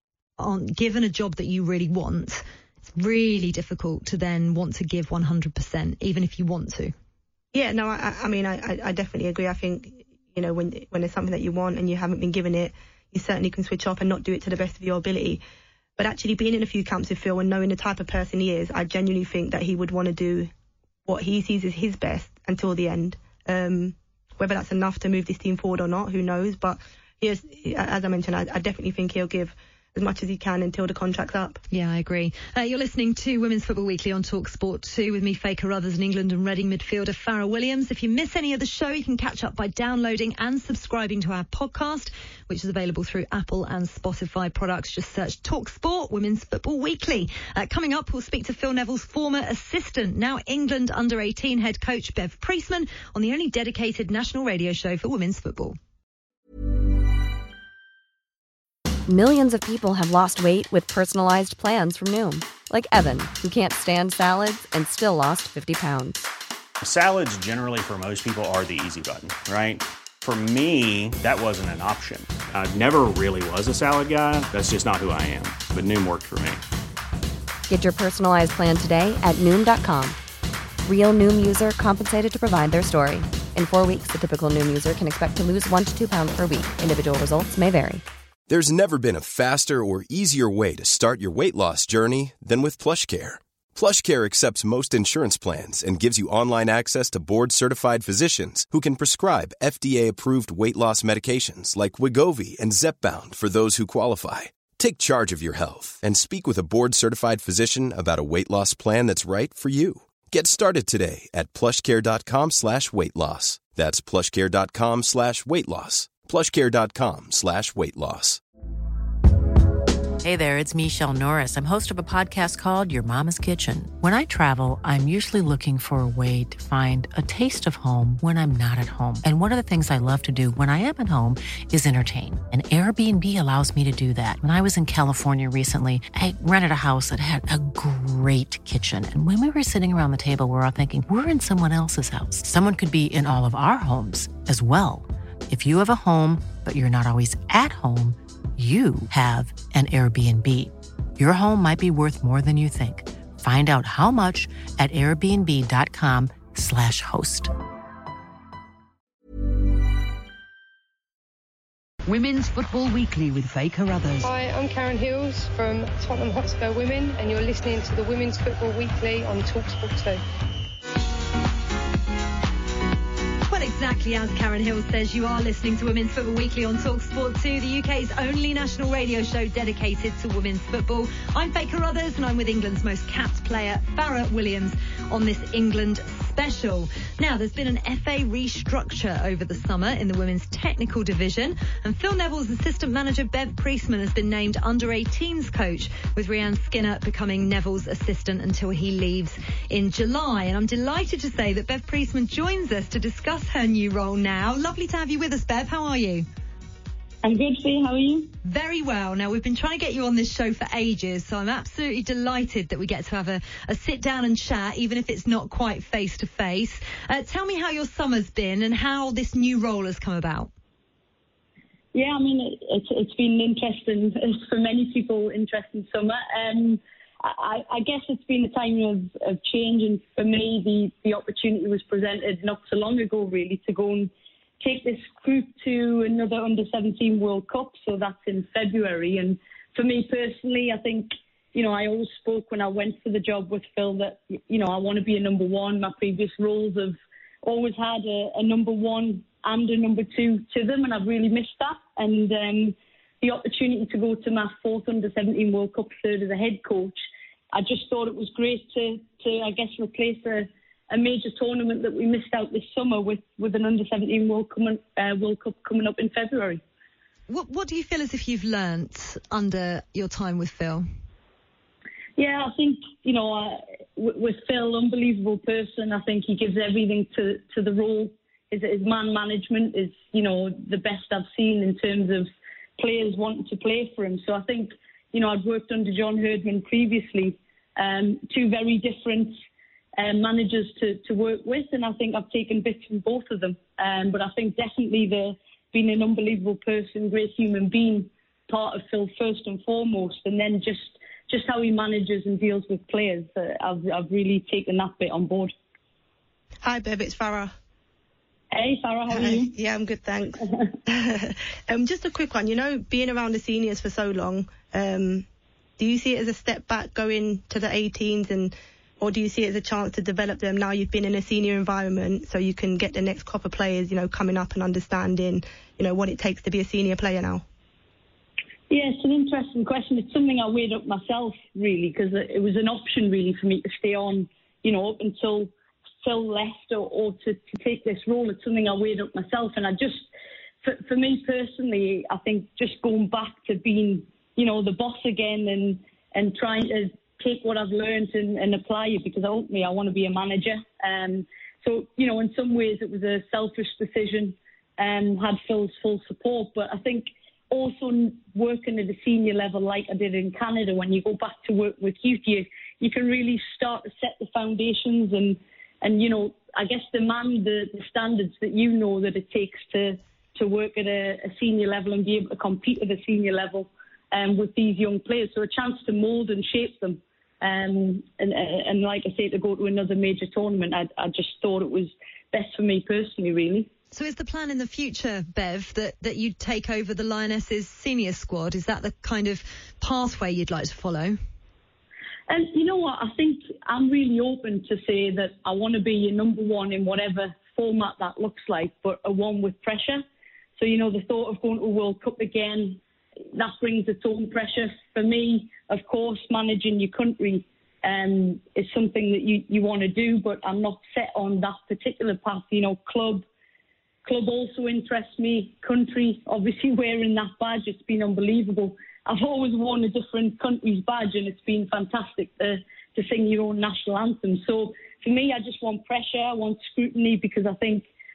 aren't given a job that you really want, it's really difficult to then want to give 100%, even if you want to. Yeah, no, I, I mean, I, I definitely agree. I think you know, when when there's something that you want and you haven't been given it, you certainly can switch off and not do it to the best of your ability. But actually, being in a few camps with Phil and knowing the type of person he is, I genuinely think that he would want to do what he sees as his best until the end. Um, whether that's enough to move this team forward or not, who knows? But he as I mentioned, I, I definitely think he'll give as much as you can until the contract's up. Yeah, I agree. Uh, you're listening to Women's Football Weekly on Talk Sport 2 with me, Faye Carruthers, and England and Reading midfielder Fara Williams. If you miss any of the show, you can catch up by downloading and subscribing to our podcast, which is available through Apple and Spotify products. Just search Talk Sport Women's Football Weekly. Uh, coming up, we'll speak to Phil Neville's former assistant, now England under 18 head coach Bev Priestman, on the only dedicated national radio show for women's football. Millions of people have lost weight with personalized plans from Noom, like Evan, who can't stand salads and still lost 50 pounds. Salads, generally, for most people, are the easy button, right? For me, that wasn't an option. I never really was a salad guy. That's just not who I am. But Noom worked for me. Get your personalized plan today at Noom.com. Real Noom user compensated to provide their story. In four weeks, the typical Noom user can expect to lose one to two pounds per week. Individual results may vary. There's never been a faster or easier way to start your weight loss journey than with PlushCare. PlushCare accepts most insurance plans and gives you online access to board-certified physicians who can prescribe FDA-approved weight loss medications like Wegovy and Zepbound for those who qualify. Take charge of your health and speak with a board-certified physician about a weight loss plan that's right for you. Get started today at plushcare.com slash weight loss. That's plushcare.com slash weight loss. plushcare.com slash weight loss. Hey there, it's Michelle Norris. I'm host of a podcast called Your Mama's Kitchen. When I travel, I'm usually looking for a way to find a taste of home when I'm not at home. And one of the things I love to do when I am at home is entertain. And Airbnb allows me to do that. When I was in California recently, I rented a house that had a great kitchen. And when we were sitting around the table, we we're all thinking, we're in someone else's house. Someone could be in all of our homes as well. If you have a home, but you're not always at home, you have an Airbnb. Your home might be worth more than you think. Find out how much at airbnb.com/slash host. Women's Football Weekly with Faye Carruthers. Hi, I'm Karen Hills from Tottenham Hotspur Women, and you're listening to the Women's Football Weekly on Talksport 2. Exactly as Karen Hill says, you are listening to Women's Football Weekly on Talksport 2, the UK's only national radio show dedicated to women's football. I'm Faye Carruthers and I'm with England's most capped player, Fara Williams, on this England special. Now, there's been an FA restructure over the summer in the women's technical division, and Phil Neville's assistant manager Bev Priestman has been named under 18s coach, with Rianne Skinner becoming Neville's assistant until he leaves in July. And I'm delighted to say that Bev Priestman joins us to discuss her new role now. Lovely to have you with us, Bev. How are you? I'm good, Fee. How are you? Very well. Now, we've been trying to get you on this show for ages, so I'm absolutely delighted that we get to have a, a sit down and chat, even if it's not quite face to face. Tell me how your summer's been and how this new role has come about. Yeah, I mean, it, it's, it's been interesting, it's for many people, interesting summer. Um, I, I guess it's been a time of, of change, and for me, the, the opportunity was presented not so long ago, really, to go and take this group to another under 17 World Cup. So that's in February. And for me personally, I think, you know, I always spoke when I went for the job with Phil that, you know, I want to be a number one. My previous roles have always had a, a number one and a number two to them, and I've really missed that. And um, the opportunity to go to my fourth under 17 World Cup third as a head coach, I just thought it was great to, to I guess, replace a a major tournament that we missed out this summer with, with an under 17 World, coming, uh, World Cup coming up in February. What, what do you feel as if you've learnt under your time with Phil? Yeah, I think, you know, uh, with Phil, unbelievable person. I think he gives everything to, to the role. His, his man management is, you know, the best I've seen in terms of players wanting to play for him. So I think, you know, I'd worked under John Herdman previously. Um, two very different um, managers to, to work with, and I think I've taken bits from both of them. Um, but I think definitely the being an unbelievable person, great human being, part of Phil first and foremost, and then just just how he manages and deals with players. Uh, I've I've really taken that bit on board. Hi, Bev, it's Fara. Hey, Fara, how are you? Yeah, I'm good, thanks. um, just a quick one. You know, being around the seniors for so long, um, do you see it as a step back going to the 18s and or do you see it as a chance to develop them now you've been in a senior environment so you can get the next crop of players, you know, coming up and understanding, you know, what it takes to be a senior player now? Yeah, it's an interesting question. It's something I weighed up myself, really, because it was an option, really, for me to stay on, you know, up until Phil left or, or to, to take this role. It's something I weighed up myself. And I just, for, for me personally, I think just going back to being, you know, the boss again and, and trying to take what I've learned and, and apply it because ultimately I want to be a manager. Um, so, you know, in some ways it was a selfish decision, and had Phil's full support, but I think also working at a senior level like I did in Canada, when you go back to work with youth, you, you can really start to set the foundations and, and you know, I guess demand the, the standards that you know that it takes to, to work at a, a senior level and be able to compete at a senior level um, with these young players. So a chance to mould and shape them. Um, and, and like I say, to go to another major tournament, I, I just thought it was best for me personally, really. So is the plan in the future, Bev, that, that you'd take over the Lionesses senior squad? Is that the kind of pathway you'd like to follow? And you know what? I think I'm really open to say that I want to be your number one in whatever format that looks like, but a one with pressure. So, you know, the thought of going to a World Cup again, that brings its own pressure. For me, of course, managing your country um, is something that you, you want to do, but I'm not set on that particular path. You know, club club also interests me. Country, obviously, wearing that badge, it's been unbelievable. I've always worn a different country's badge, and it's been fantastic to, to sing your own national anthem. So for me, I just want pressure, I want scrutiny, because I think